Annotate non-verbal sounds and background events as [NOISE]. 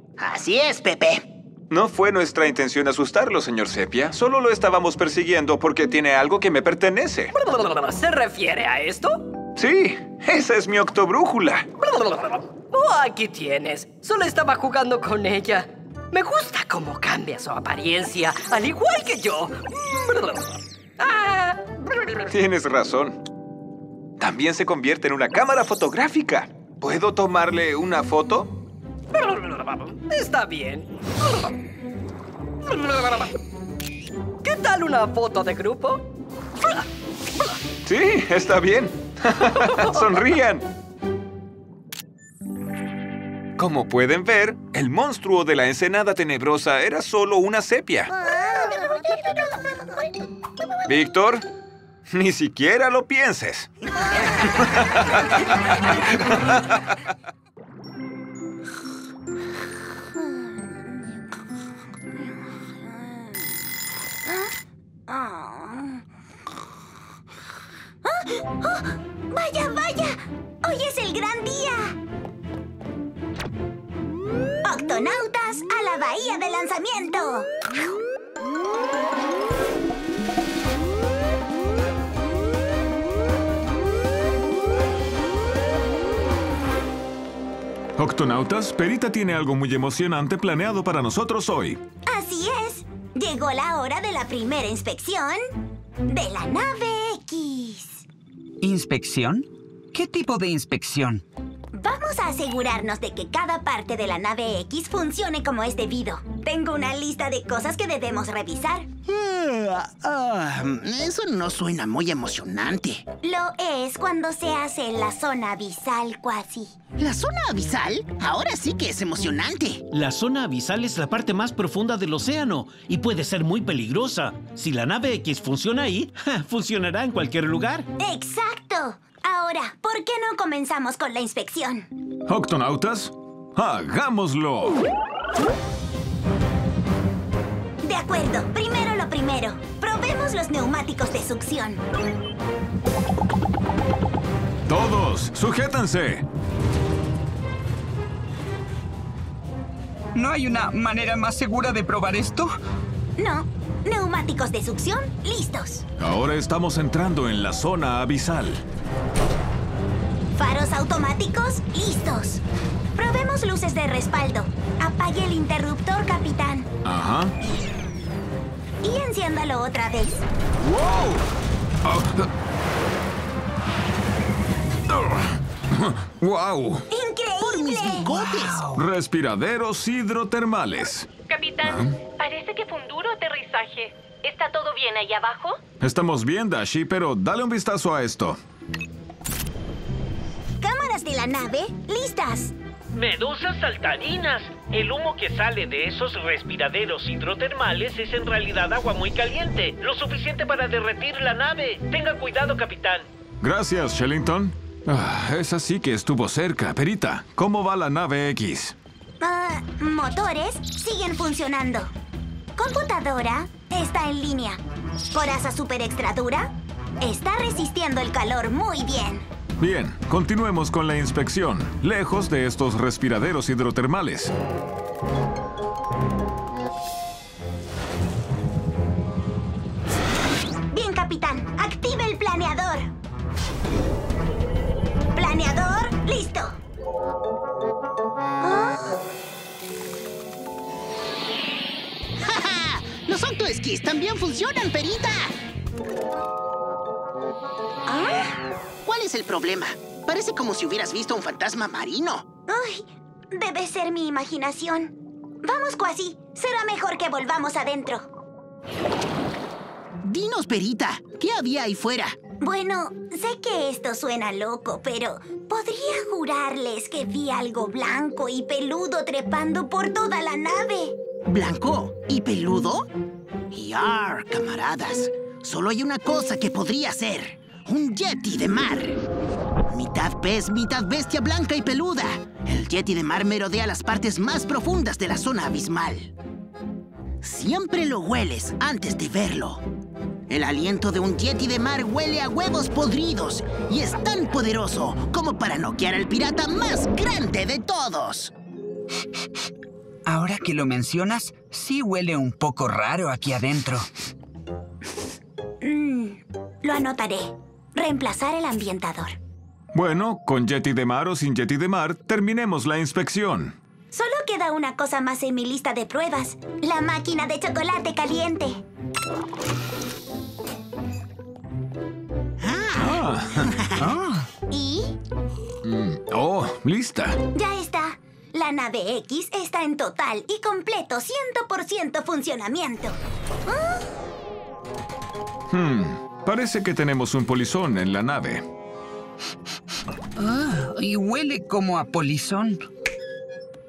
Así es, Pepe. No fue nuestra intención asustarlo, señor Sepia. Solo lo estábamos persiguiendo porque tiene algo que me pertenece. ¿Se refiere a esto? Sí, esa es mi octobrújula. Oh, aquí tienes. Solo estaba jugando con ella. Me gusta cómo cambia su apariencia, al igual que yo. Ah. Tienes razón. También se convierte en una cámara fotográfica. ¿Puedo tomarle una foto? Está bien. ¿Qué tal una foto de grupo? Sí, está bien. [LAUGHS] Sonrían. Como pueden ver, el monstruo de la ensenada tenebrosa era solo una sepia. Víctor, ni siquiera lo pienses. [LAUGHS] [GASPS] ¡Vaya, vaya! ¡Hoy es el gran día! ¡Octonautas a la bahía de lanzamiento! Octonautas, Perita tiene algo muy emocionante planeado para nosotros hoy. Así es. Llegó la hora de la primera inspección de la nave ¿Inspección? ¿Qué tipo de inspección? Vamos a asegurarnos de que cada parte de la nave X funcione como es debido. Tengo una lista de cosas que debemos revisar. Ah, ah, eso no suena muy emocionante. Lo es cuando se hace en la zona abisal, Quasi. ¿La zona abisal? Ahora sí que es emocionante. La zona abisal es la parte más profunda del océano y puede ser muy peligrosa. Si la nave X funciona ahí, [LAUGHS] ja, funcionará en cualquier lugar. ¡Exacto! Ahora, ¿por qué no comenzamos con la inspección? Octonautas, hagámoslo. De acuerdo, primero lo primero. Probemos los neumáticos de succión. Todos, sujétense. ¿No hay una manera más segura de probar esto? No, neumáticos de succión listos. Ahora estamos entrando en la zona abisal. Faros automáticos listos. Probemos luces de respaldo. Apague el interruptor, capitán. Ajá. Y enciéndalo otra vez. ¡Wow! ¡Por mis ¡Increíble! bigotes! Respiraderos hidrotermales. Capitán, parece que fue un duro aterrizaje. ¿Está todo bien ahí abajo? Estamos bien, Dashi, pero dale un vistazo a esto. Cámaras de la nave listas. Medusas saltarinas. El humo que sale de esos respiraderos hidrotermales es en realidad agua muy caliente, lo suficiente para derretir la nave. Tenga cuidado, capitán. Gracias, Shellington. Ah, esa sí que estuvo cerca. Perita, ¿cómo va la nave X? Ah, motores siguen funcionando. Computadora está en línea. Coraza super extradura está resistiendo el calor muy bien. Bien, continuemos con la inspección, lejos de estos respiraderos hidrotermales. Bien, capitán, active el planeador. Planeador, listo. ¿Ah? ¡Ja, [LAUGHS] ja! Los autoesquís también funcionan, Perita. ¿Ah? ¿Cuál es el problema? Parece como si hubieras visto un fantasma marino. Ay, debe ser mi imaginación. Vamos, Quasi. Será mejor que volvamos adentro. Dinos, Perita, ¿qué había ahí fuera? Bueno, sé que esto suena loco, pero podría jurarles que vi algo blanco y peludo trepando por toda la nave. ¿Blanco y peludo? Yar, camaradas. Solo hay una cosa que podría ser. Un yeti de mar. Mitad pez, mitad bestia blanca y peluda. El yeti de mar merodea las partes más profundas de la zona abismal. Siempre lo hueles antes de verlo. El aliento de un yeti de mar huele a huevos podridos y es tan poderoso como para noquear al pirata más grande de todos. Ahora que lo mencionas, sí huele un poco raro aquí adentro. Mm, lo anotaré. Reemplazar el ambientador. Bueno, con Yeti de mar o sin Yeti de mar, terminemos la inspección. Solo queda una cosa más en mi lista de pruebas. La máquina de chocolate caliente. Ah, [LAUGHS] Y mm, oh, lista. ya está. La nave X está en total y completo 100% funcionamiento. ¿Ah? Hmm, parece que tenemos un polizón en la nave. Ah, y huele como a polizón.